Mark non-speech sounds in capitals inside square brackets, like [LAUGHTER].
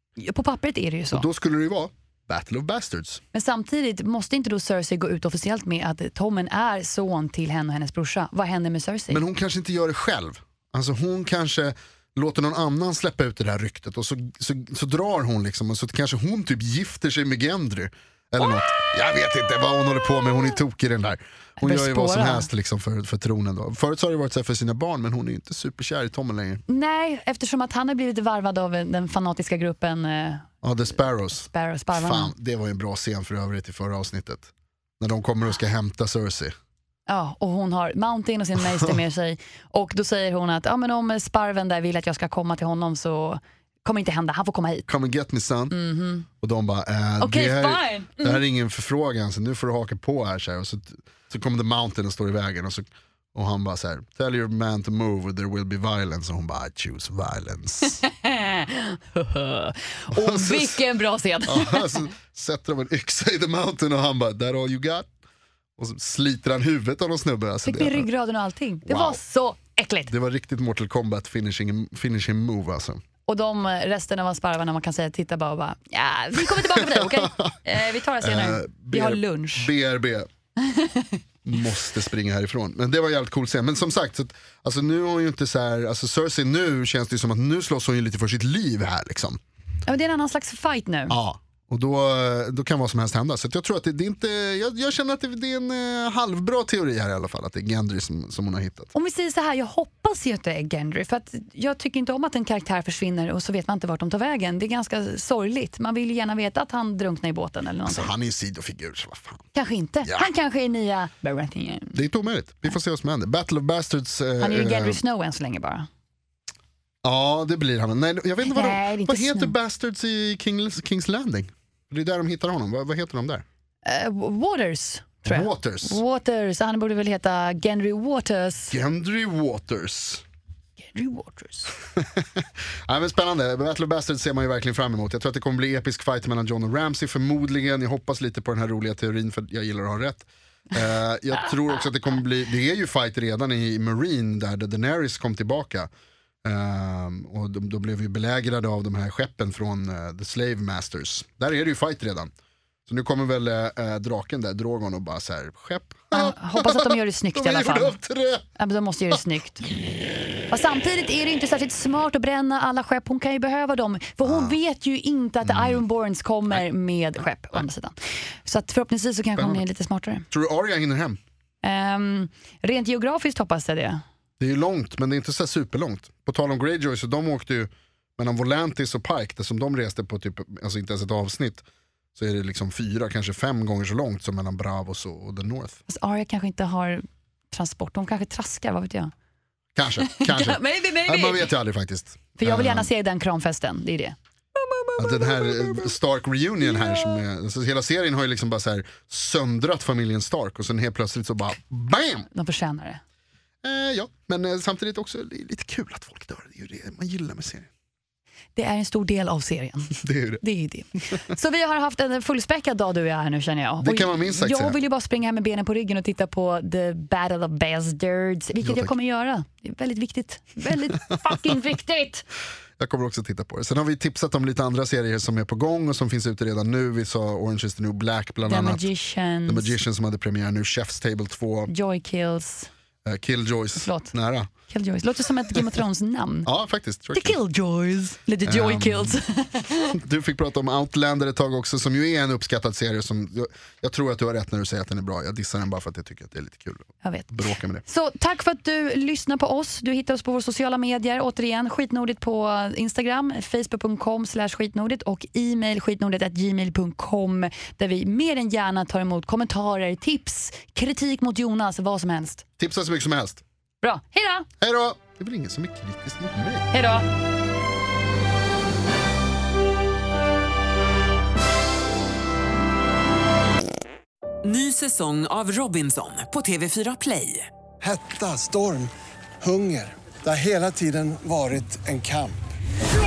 På pappret är det ju så. Då skulle det ju vara Battle of Bastards. Men samtidigt måste inte då Cersei gå ut officiellt med att Tommen är son till henne och hennes brorsa. Vad händer med Cersei? Men hon kanske inte gör det själv. Alltså hon kanske låter någon annan släppa ut det där ryktet och så, så, så drar hon liksom och så kanske hon typ gifter sig med Gendry. Eller något. Jag vet inte vad hon håller på med, hon är tokig den där. Hon börjar gör ju vad som spåra. helst liksom för, för tronen. Då. Förut så har det varit så här för sina barn men hon är ju inte superkär i Tommen längre. Nej, eftersom att han har blivit varvad av eh, den fanatiska gruppen eh, Ja, The Sparrows. Sparrow, Sparvarna. Fan, det var ju en bra scen för övrigt i förra avsnittet. När de kommer och ska hämta Cersei. Ja, och hon har Mountain och sin meister med sig. Och då säger hon att ja, men om sparven där vill att jag ska komma till honom så kommer inte hända, han får komma [LAUGHS] hit. Come and get me son. Och de bara, eh, Mhm. Okej, det, här, fine. Mm. det här är ingen förfrågan så nu får du haka på här. Så, här. Och så, så kommer The Mountain och står i vägen och, så, och han bara så här, tell your man to move or there will be violence. Och hon bara, I [LAUGHS] choose violence. Och vilken bra scen! Ja, så sätter de en yxa i The Mountain och han bara, that all you got? Och så sliter han huvudet av någon snubbe. Alltså, Fick det- med ryggraden och allting. Det Wow. var så äckligt. Det var riktigt Mortal Kombat finishing, finishing move alltså. Och de eh, resten av sparvarna man kan säga titta bara och bara, ja, vi kommer tillbaka till dig, okej? [LAUGHS] Eh, vi tar det senare. Eh, vi har BR lunch. [LAUGHS] BRB. Måste springa härifrån. Men det var jävligt cool scen. Men som sagt, så att, alltså nu har hon ju inte så här, alltså Cersei nu känns det ju som att nu slåss hon ju lite för sitt liv här liksom. Ja, men det är en annan slags fight nu. Ja. Och då, då kan vad som helst hända. Så att jag tror att det, det är inte, jag, jag känner att det, det är en eh, halvbra teori här i alla fall. Att det är Gendry som, som hon har hittat. Om vi säger så här, jag hoppas ju att det är Gendry för att jag tycker inte om att en karaktär försvinner och så vet man inte vart de tar vägen. Det är ganska sorgligt. Man vill ju gärna veta att han drunknar i båten eller någonting. Så Alltså, han är ju sidofigur så vad fan. Kanske inte. Ja. Han kanske är nya Baratheon. Det är inte omöjligt. Vi får se vad som händer. Battle of Bastards. eh, Han är ju eh, Gendry Snow än så länge bara. Ja, det blir han. Nej, jag vet inte vad, Nej, det är de, inte vad heter Snow. Bastards i Kings, Kings Landing? Det är där de hittar honom. Vad, vad heter de där? Eh, Waters, tror jag. Waters. Waters. Han borde väl heta Gendry Waters. Gendry Waters. Gendry Waters. Ja, men spännande. Battle of Bastards ser man ju verkligen fram emot. Jag tror att det kommer bli episk fight mellan John och Ramsey förmodligen. Jag hoppas lite på den här roliga teorin för jag gillar att ha rätt. Eh, [LAUGHS] jag tror också att det kommer bli, det är ju fight redan i Marine där Daenerys kom tillbaka. Ehm, och de, de blev ju belägrade av de här skeppen från eh, The Slave Masters. Där är det ju fight redan. Så nu kommer väl eh, draken där, Drogon och bara så här, skepp. Ja, hoppas att de gör det snyggt i alla gjorde fall. upp till det. Ja, men de måste göra det snyggt. Och samtidigt är det inte särskilt smart att bränna alla skepp. Hon kan ju behöva dem. För hon vet ju inte att The Ironborns kommer med skepp. Å andra sidan. Så att förhoppningsvis så kanske hon är lite smartare. Tror du Arya hinner hem? Ehm, rent geografiskt hoppas jag det. Det är ju långt, men det är inte så här superlångt. På tal om Greyjoy, så de åkte ju mellan Volantis och Pike, där som de reste på typ, alltså inte ens ett avsnitt, så är det liksom fyra, kanske fem gånger så långt som mellan Bravos och, och The North. Fast Arya kanske inte har transport. Hon kanske traskar, vad vet jag. Kanske, [LAUGHS] kanske. Maybe, Nej, man maybe. vet ju aldrig faktiskt. För jag vill gärna se den kramfesten. Det är det. Att den här eh, Stark reunion här, som är, alltså hela serien har ju liksom bara så här söndrat familjen Stark och sen helt plötsligt så bara BAM! De förtjänar det. Eh, ja, men eh, samtidigt också det är lite kul att folk dör. Det är ju det man gillar med serien. [LAUGHS] Det är en stor del av serien. Det är ju det. Det är ju det. Så vi har haft en fullspäckad dag du och jag här nu känner jag. Det Och kan man minst sagt säga. Jag vill ju bara springa här med benen på ryggen och titta på The Battle of Bastards, vilket Ja, jag tack. kommer göra. Det är väldigt viktigt. [LAUGHS] Väldigt fucking viktigt! Jag kommer också titta på det. Sen har vi tipsat om lite andra serier som är på gång och som finns ute redan nu. Vi sa Orange is the new black bland The annat. Magicians, The Magician som hade premiär nu, Chef's Table 2, Joy Kills, eh, Killjoys. Förlåt. Nära. Killjoys. Låter som ett Game of Thrones-namn. Ja, faktiskt. tror The jag. Killjoys, eller The Joy Ehm, Kills. Du fick prata om Outlander ett tag också som ju är en uppskattad serie. Som, jag, jag tror att du har rätt när du säger att den är bra. Jag dissar den bara för att jag tycker att det är lite kul att Jag vet. bråka med det. Så tack för att du lyssnar på oss. Du hittar oss på våra sociala medier. Återigen, skitnordigt på Instagram, facebook.com slash skitnordigt och e-mail skitnordigt.gmail.com där vi mer än gärna tar emot kommentarer, tips, kritik mot Jonas, vad som helst. Tipsa så mycket som helst. Bra, hej då! Hej då! Det är väl ingen som är kritisk mot mig? Hej då! Ny säsong av Robinson på TV4 Play. Hetta, storm, hunger. Det har hela tiden varit en kamp.